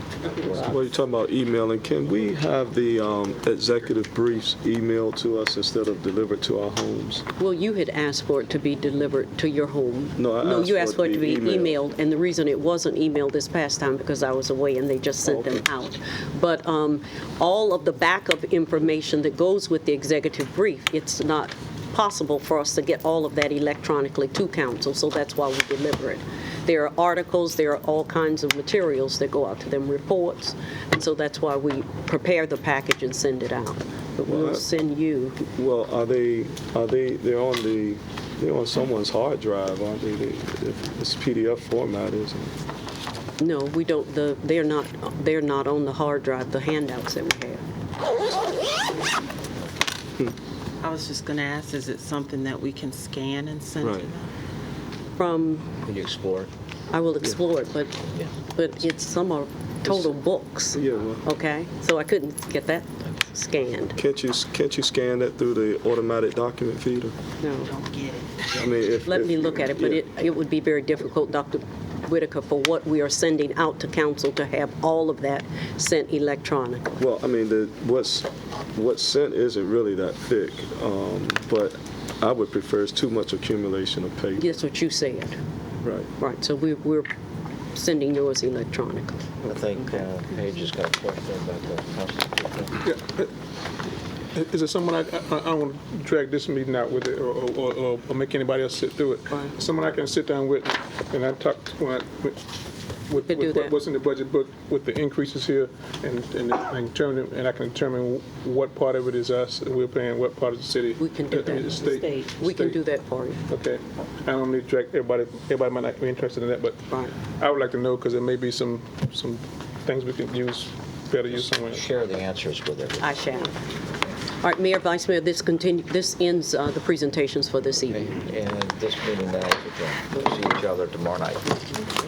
Well, you're talking about emailing. Can we have the um, executive briefs emailed to us instead of delivered to our homes? Well, you had asked for it to be delivered to your home. No, I you asked for it to be emailed, and the reason it wasn't emailed this past time, because I was away and they just sent them out. But um, all of the backup information that goes with the executive brief, it's not possible for us to get all of that electronically to council, so that's why we deliver it. There are articles, there are all kinds of materials that go out to them, reports, and so that's why we prepare the package and send it out. But we'll Well, I- send you. Well, are they, are they, they're on the, they're on someone's hard drive, aren't they? They- if It's PDF format, isn't it? No, we don't, the, they're not, they're not on the hard drive, the handouts that we have. I was just going to ask, is it something that we can scan and send to Right. them? From, Can you explore? I will explore it, but, Yeah. but it's, some are total books. Yeah, well- Okay, so I couldn't get that scanned, Can't you, can't you scan that through the automatic document feeder? no. Don't get it. I mean, if. Let if- me look at it, but yeah. it, it would be very difficult, Dr. Whitaker, for what we are sending out to council to have all of that sent electronically. Well, I mean, the, what's, what's sent isn't really that thick, um, but I would prefer it's too much accumulation of paper. That's what you said, Right. right, so we, we're sending yours electronically. I think uh, Paige has got a question about the constitution. Yeah, i- Is it someone, I, I I don't want to drag this meeting out with it or, or- or, or make anybody else sit through it. Someone I can sit down with and I talk, when I- with, with Could do with what- that. what's in the budget book, with the increases here and, and I can determine, and I can determine what part of it is us, and we're paying, what part of the city. We can do uh, uh, that. State. We can state. do that for you. Okay, I don't need to direct everybody, everybody might not be interested in that, but Right. I would like to know, because there may be some, some things we could use, better use somewhere. Share the answers with everyone. I shall. All right, Mayor, Vice Mayor, this continue, this ends uh, the presentations for this Okay, evening. And this meeting now is adjourned. We'll see each other tomorrow night.